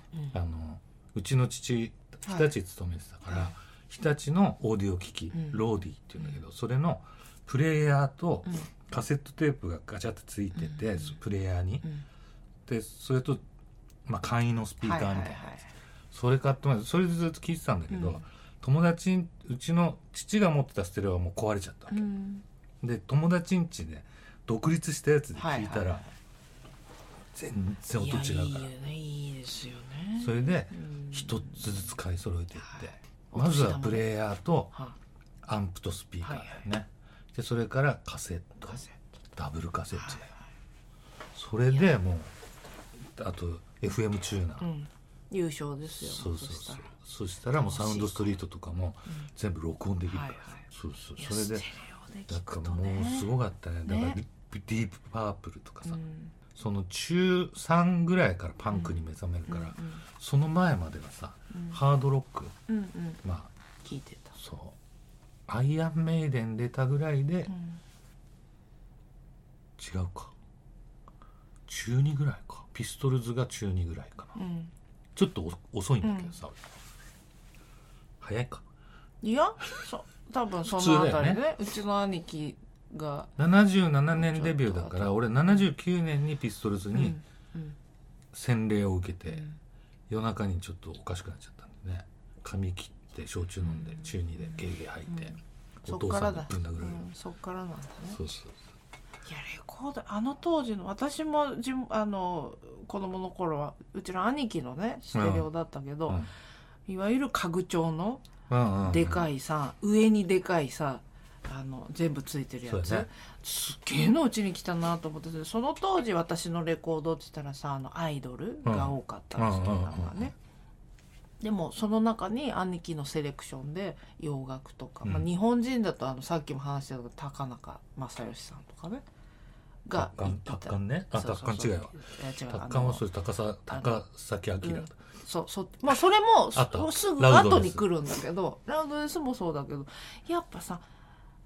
ううんあのうちの父日はい立勤めてたから、日立のオーディオ機器、うんローディーっていうんだけどそれのプレイヤーとうんカセットテープがガチャってついてて、うんプレイヤーに、うんでそれと、まあ、簡易のスピーカーみたいな、はいはいはいそれ買ってもらってそれでずっと聞いてたんだけど、うん友達んうちの父が持ってたステレオはもう壊れちゃったわけ、うんで友達ん家で独立したやつで聞いたら、はいはいはい全然音違うからいやいいよねいいですよねそれでうん一つずつ買い揃えていって、はいまずはプレイヤーとはアンプとスピーカーだよね、でそれからカセットカセッダブルカセットだよそれでもうあと FM チューナー、うん優勝ですよそうそうそしそたうらそしたらもうサウンドストリートとかも全部録音できるから、はいはいそうそういやそれでステレオでだ聞かくらともねうすごかったねだからねリップディープパープルとかさ、うんその中3ぐらいからパンクに目覚めるから、その前まではさ、うんハードロックうんうんまあ聞いてたそうアイアンメイデン出たぐらいで、うん違うか中2ぐらいかピストルズが中2ぐらいかなうんちょっとお遅いんだけどさ、早いかいやそ多分そのあたりねうちの兄貴が77年デビューだから俺79年にピストルズにうん洗礼を受けて、うん夜中にちょっとおかしくなっちゃったんでね髪切って焼酎飲んで中二でゲゲ吐いて、そおっ父かさらんだが、ぶん殴られる、うん、そっからなんだねそうそういやレコードあの当時の私もじあの子供の頃はうちの兄貴のねステレオだったけど、うんいわゆる家具調のうんうんうんでかいさ、上にでかいさあの全部ついてるやつ、そうだねすっげえのうちに来たなと思っててその当時私のレコードって言ったらさあのアイドルが多かったんですけど、うんうんうんなうんんかね、でもその中に兄貴のセレクションで洋楽とか、まあ、うん日本人だとあのさっきも話してた高中正義さんとかねが達観行って達観ねたあそう達そう観違いはや違う達観はあのそういう高さ高崎明、うんそうそうまあそれもあったそすぐラウド後レにス来るんだけどラウドレスもそうだけどやっぱさ